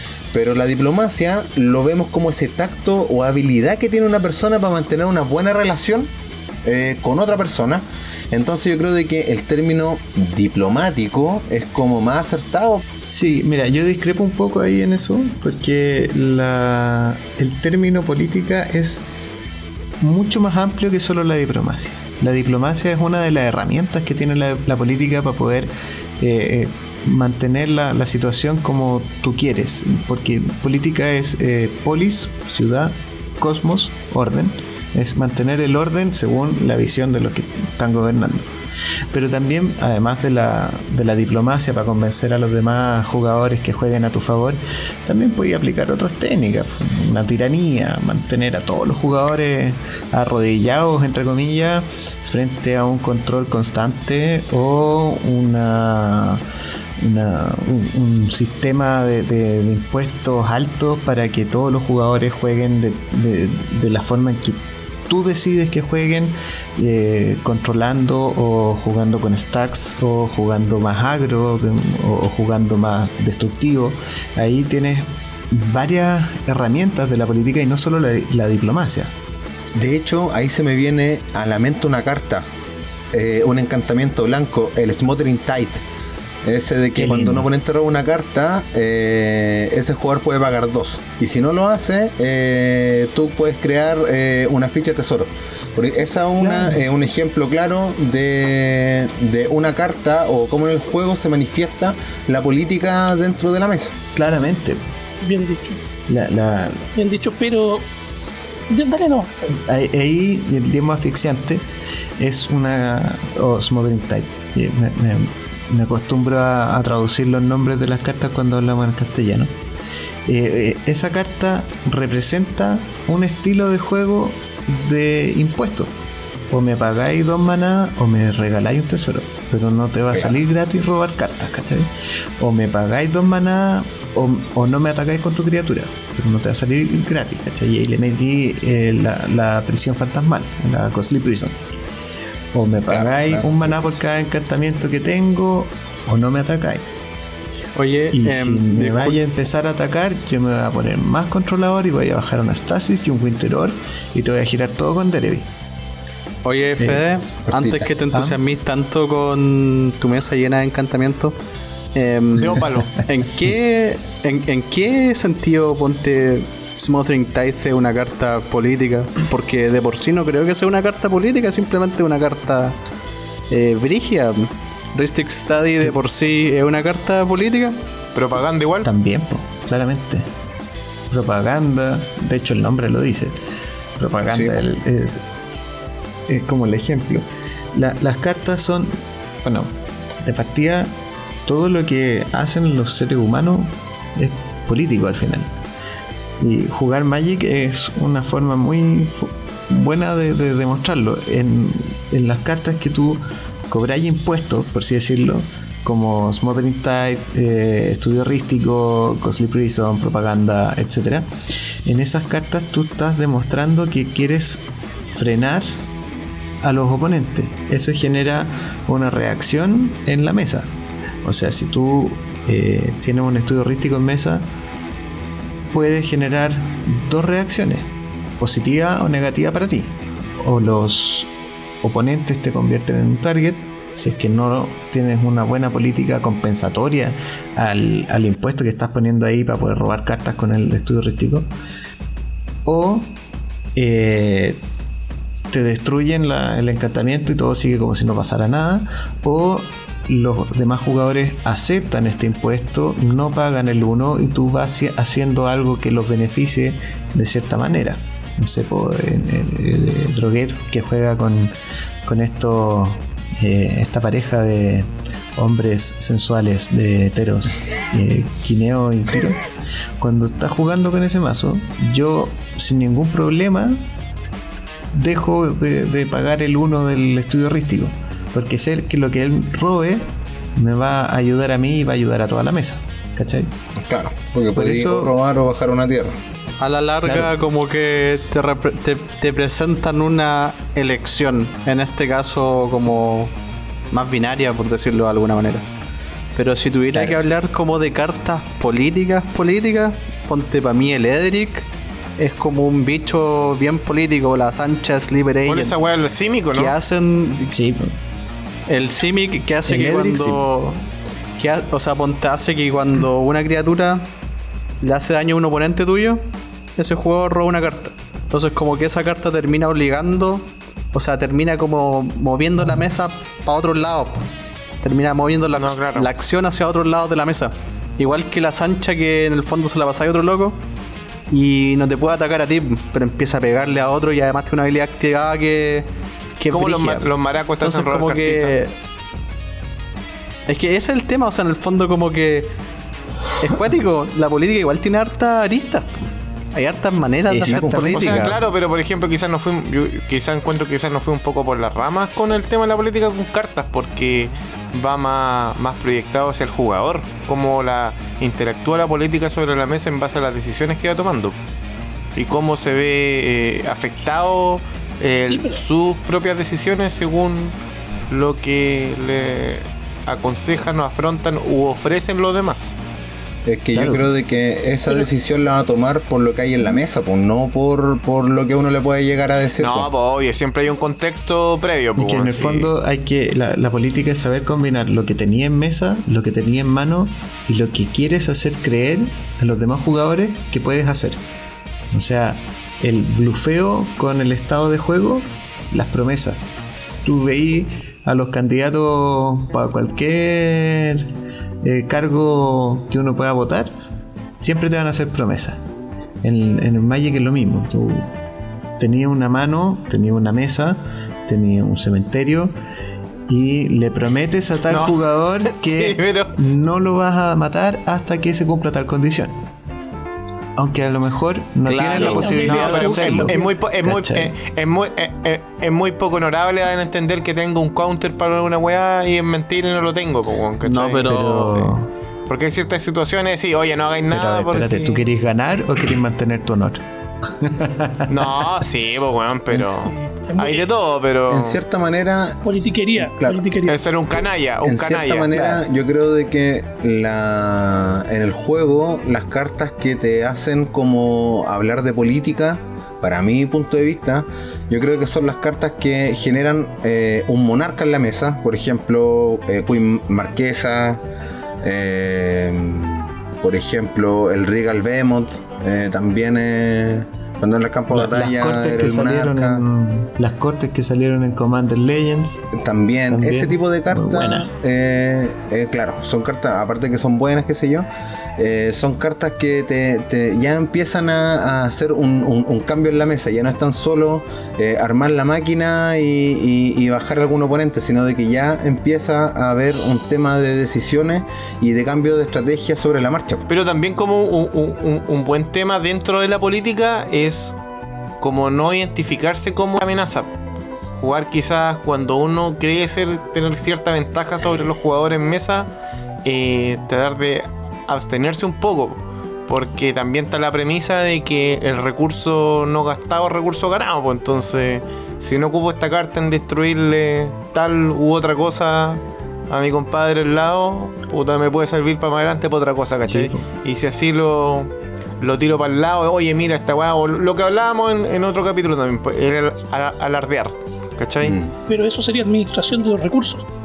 Pero la diplomacia lo vemos como ese tacto o habilidad que tiene una persona para mantener una buena relación eh, con otra persona. Entonces yo creo de que el término diplomático es como más acertado. Sí, mira, yo discrepo un poco ahí en eso, porque la, el término política es mucho más amplio que solo la diplomacia. La diplomacia es una de las herramientas que tiene la, política para poder eh, eh, mantener la, la situación como tú quieres, porque política es eh, polis, ciudad, cosmos, orden, es mantener el orden según la visión de los que están gobernando. Pero también, además de la, de la diplomacia para convencer a los demás jugadores que jueguen a tu favor, también puedes aplicar otras técnicas, una tiranía, mantener a todos los jugadores arrodillados, entre comillas, frente a un control constante o una un, sistema de, impuestos altos para que todos los jugadores jueguen de- de la forma en que tú decides que jueguen, eh, controlando o jugando con stacks o jugando más agro o jugando más destructivo. Ahí tienes varias herramientas de la política y no solo la, la diplomacia. De hecho, ahí se me viene a la mente una carta, eh, un encantamiento blanco, el Smothering Tide. Ese de que Qué cuando lindo. un oponente roba una carta, eh, ese jugador puede pagar dos. Y si no lo hace, eh, tú puedes crear eh, una ficha de tesoro. Porque esa es una, Claro. eh, un ejemplo claro de, de una carta o cómo en el juego se manifiesta la política dentro de la mesa. Claramente, Bien dicho. la, la- Bien dicho, pero. Ya, Dale, no. Ahí, ahí el demo asfixiante es una. o Smothering Tide. Y Me, me- me acostumbro a, a traducir los nombres de las cartas cuando hablamos en castellano. Eh, eh, esa carta representa un estilo de juego de impuestos. O me pagáis dos maná o me regaláis un tesoro. Pero no te va a salir gratis robar cartas, ¿cachai? O me pagáis dos maná o, o no me atacáis con tu criatura. Pero no te va a salir gratis, ¿cachai? Y ahí le metí eh, la, la prisión fantasmal, la Costly Prison. O me pagáis claro, un sí, maná por sí. cada encantamiento que tengo o no me atacáis. Oye, Y em, si me vaya a empezar a atacar, yo me voy a poner más controlador y voy a bajar una Stasis y un Winter Orb y te voy a girar todo con Derevi. Oye, Fede, antes que te entusiasmes tanto con tu mesa llena de encantamientos, ópalo. ¿en qué, en, en qué sentido ponte Smothering Tide es una carta política? Porque de por sí no creo que sea una carta política, simplemente una carta eh, brígida. Ristic Study de por sí es una carta política. Propaganda igual. También, po, claramente. Propaganda, de hecho el nombre lo dice. Propaganda Sí, po. el- eh, es como el ejemplo. La- las cartas son, bueno, de partida, todo lo que hacen los seres humanos es político al final. Y jugar Magic es una forma muy buena de, de demostrarlo. En, en las cartas que tú cobras impuestos, por así decirlo, como Smothering Tide, eh, Estudio Rístico, Costly Prison, Propaganda, etc. En esas cartas tú estás demostrando que quieres frenar a los oponentes. Eso genera una reacción en la mesa. O sea, si tú eh, tienes un estudio rístico en mesa, puede generar dos reacciones, positiva o negativa para ti. O los oponentes te convierten en un target si es que no tienes una buena política compensatoria al, al impuesto que estás poniendo ahí para poder robar cartas con el estudio rístico. O eh, te destruyen el encantamiento y todo sigue como si no pasara nada. O los demás jugadores aceptan este impuesto, no pagan el 1 y tú vas haci- haciendo algo que los beneficie de cierta manera. No sé, en Droguet que juega con, con esto, eh, esta pareja de hombres sensuales de heteros, eh, Kineo y Tiro. Cuando está jugando con ese mazo, yo sin ningún problema dejo de, de pagar el 1 del estudio rístico. Porque sé que lo que él robe me va a ayudar a mí y va a ayudar a toda la mesa. ¿Cachai? Claro, porque Por podéis eso- robar o bajar una tierra. A la larga, Claro. como que te, te, te presentan una elección, en este caso como más binaria, por decirlo de alguna manera. Pero si tuviera Claro. que hablar como de cartas políticas, políticas, ponte para mí el Edric, es como un bicho bien político, la Sánchez Liberation. Por esa weá, címico, que ¿no? hacen Sí, pues. El Simic que hace El que Edric, cuando. que ha- o sea, ponte hace que cuando una criatura le hace daño a un oponente tuyo, ese juego roba una carta. Entonces, como que esa carta termina obligando, o sea, termina como moviendo la mesa para otros lados. Termina moviendo la, No, claro. la acción hacia otros lados de la mesa. Igual que la Sancha que en el fondo se la pasa a otro loco y no te puede atacar a ti, pero empieza a pegarle a otro y además tiene una habilidad activada que. Que es Como los, ma- los maracos te hacen Entonces robar como que... cartitas. Es que ese es el tema, o sea, en el fondo como que... Es cuático, la política igual tiene hartas aristas. Hay hartas maneras de hacer Exactamente. O sea, política. claro, pero por ejemplo, quizás no fui, yo quizás encuentro que quizás no fui un poco por las ramas con el tema de la política con cartas, porque va más, más proyectado hacia el jugador, cómo la interactúa la política sobre la mesa en base a las decisiones que va tomando y cómo se ve eh, afectado eh, Sí, pero- sus propias decisiones según lo que le aconsejan o afrontan u ofrecen los demás. Es que Claro. yo creo de que esa Pero- decisión la va a tomar por lo que hay en la mesa, pues no por, por lo que uno le puede llegar a decir. No, pues. obvio, siempre hay un contexto previo. Pues, que en el sí. fondo hay que la, la política es saber combinar lo que tenía en mesa, lo que tenía en mano y lo que quieres hacer creer a los demás jugadores que puedes hacer. O sea, el blufeo con el estado de juego, las promesas. Tú veí a los candidatos para cualquier eh, cargo que uno pueda votar, siempre te van a hacer promesas. En, en el Magic es lo mismo. Tú tenía una mano, tenía una mesa, tenía un cementerio y le prometes a tal No. jugador que Sí, pero- no lo vas a matar hasta que se cumpla tal condición. Aunque a lo mejor no Claro, tienen la posibilidad No, de es, hacerlo. es muy, po- es, muy, eh, es, muy, eh, eh, es muy poco honorable a entender que tengo un counter para una weá y es mentira y no lo tengo, ¿cachai? No, pero- Pero, Sí. Porque hay ciertas situaciones, sí, oye, no hagáis nada ver, porque... espérate, ¿tú querés ganar o querés mantener tu honor? No, sí, pues, weón, pero... Sí, Hay de todo, pero... En cierta manera, Politiquería. Claro. politiquería. Es ser un canalla, un en canalla. cierta manera, yo creo de que la en el juego las cartas que te hacen como hablar de política, para mi punto de vista, yo creo que son las cartas que generan eh, un monarca en la mesa. Por ejemplo, eh, Queen Marquesa, eh, por ejemplo, el Regal Behemoth, eh, también eh, cuando en el campo de La- las, batalla cortes era que el salieron monarca. en, las cortes que salieron en Commander Legends. También, También, ese tipo de cartas, eh, eh, claro, son cartas, aparte que son buenas, qué sé yo, eh, son cartas que te, te- ya empiezan a, a hacer un, un- un cambio en la mesa, ya no es tan solo eh, armar la máquina y, y- y bajar algún oponente, sino de que ya empieza a haber un tema de decisiones y de cambio de estrategia sobre la marcha. Pero también como un- un buen tema dentro de la política es como no identificarse como una amenaza. Jugar quizás cuando uno cree ser, tener cierta ventaja sobre los jugadores en mesa, eh, tratar de abstenerse un poco. Porque también está la premisa de que el recurso no gastado es recurso ganado. Pues entonces, si no ocupo esta carta en destruirle tal u otra cosa a mi compadre al lado, puta, me puede servir para más adelante para otra cosa, ¿cachai? Sí, po. Y si así lo, lo tiro para el lado, oye, mira esta weá, o lo que hablábamos en, en otro capítulo también, pues, el al- alardear, ¿cachai? Mm. Pero eso sería administración de los recursos.